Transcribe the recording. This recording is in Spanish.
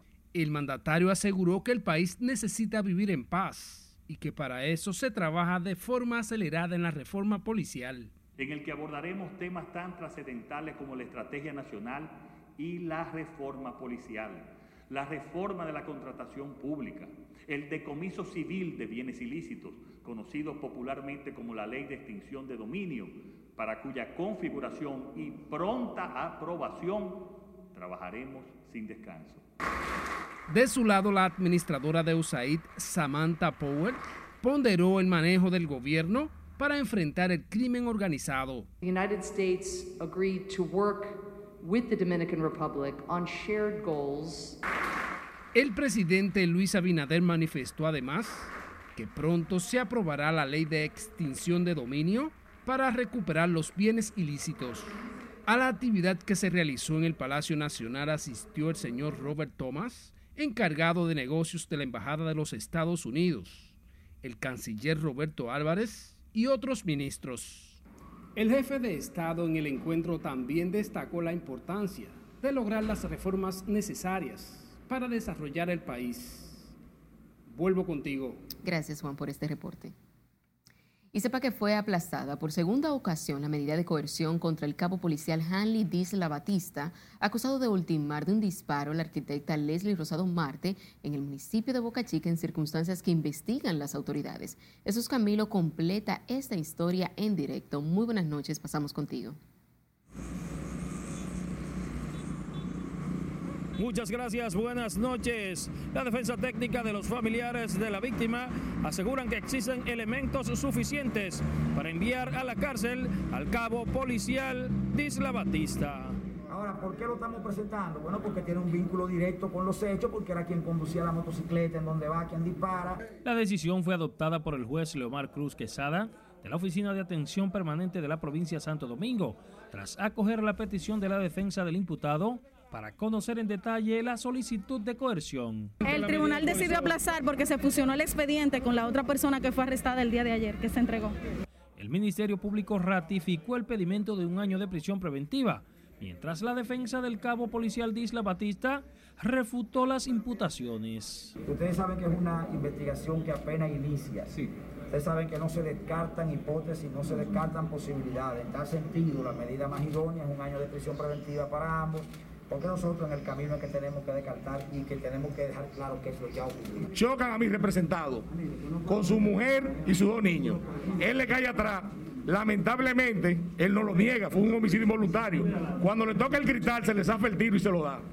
El mandatario aseguró que el país necesita vivir en paz y que para eso se trabaja de forma acelerada en la reforma policial. En el que abordaremos temas tan trascendentales como la estrategia nacional y la reforma policial, la reforma de la contratación pública, el decomiso civil de bienes ilícitos, conocido popularmente como la ley de extinción de dominio, para cuya configuración y pronta aprobación trabajaremos sin descanso. De su lado, la administradora de USAID, Samantha Powell, ponderó el manejo del gobierno para enfrentar el crimen organizado. The United States agreed to work with the Dominican Republic on shared goals. El presidente Luis Abinader manifestó además que pronto se aprobará la ley de extinción de dominio para recuperar los bienes ilícitos. A la actividad que se realizó en el Palacio Nacional asistió el señor Robert Thomas, encargado de negocios de la Embajada de los Estados Unidos, el canciller Roberto Álvarez y otros ministros. El jefe de Estado en el encuentro también destacó la importancia de lograr las reformas necesarias para desarrollar el país. Vuelvo contigo. Gracias Juan por este reporte. Y sepa que fue aplazada por segunda ocasión la medida de coerción contra el cabo policial Hanley Disla Batista, acusado de ultimar de un disparo a la arquitecta Leslie Rosado Marte en el municipio de Boca Chica en circunstancias que investigan las autoridades. Jesús Camilo completa esta historia en directo. Muy buenas noches, pasamos contigo. Muchas gracias, buenas noches. La defensa técnica de los familiares de la víctima aseguran que existen elementos suficientes para enviar a la cárcel al cabo policial Disla Batista. Ahora, ¿por qué lo estamos presentando? Bueno, porque tiene un vínculo directo con los hechos, porque era quien conducía la motocicleta, en donde va, quien dispara. La decisión fue adoptada por el juez Leomar Cruz Quesada de la Oficina de Atención Permanente de la provincia de Santo Domingo, tras acoger la petición de la defensa del imputado para conocer en detalle la solicitud de coerción. El tribunal decidió aplazar porque se fusionó el expediente con la otra persona que fue arrestada el día de ayer, que se entregó. El Ministerio Público ratificó el pedimento de un año de prisión preventiva, mientras la defensa del cabo policial Disla Batista refutó las imputaciones. Ustedes saben que es una investigación que apenas inicia. Sí. Ustedes saben que no se descartan hipótesis, no se descartan posibilidades. En tal sentido, la medida más idónea es un año de prisión preventiva para ambos, porque nosotros en el camino es que tenemos que descartar y que tenemos que dejar claro que eso ya ocurrió. Chocan a mi representado con su mujer y sus dos niños. Él le cae atrás. Lamentablemente, él no lo niega, fue un homicidio involuntario. Cuando le toca el cristal, se le zafa el tiro y se lo da.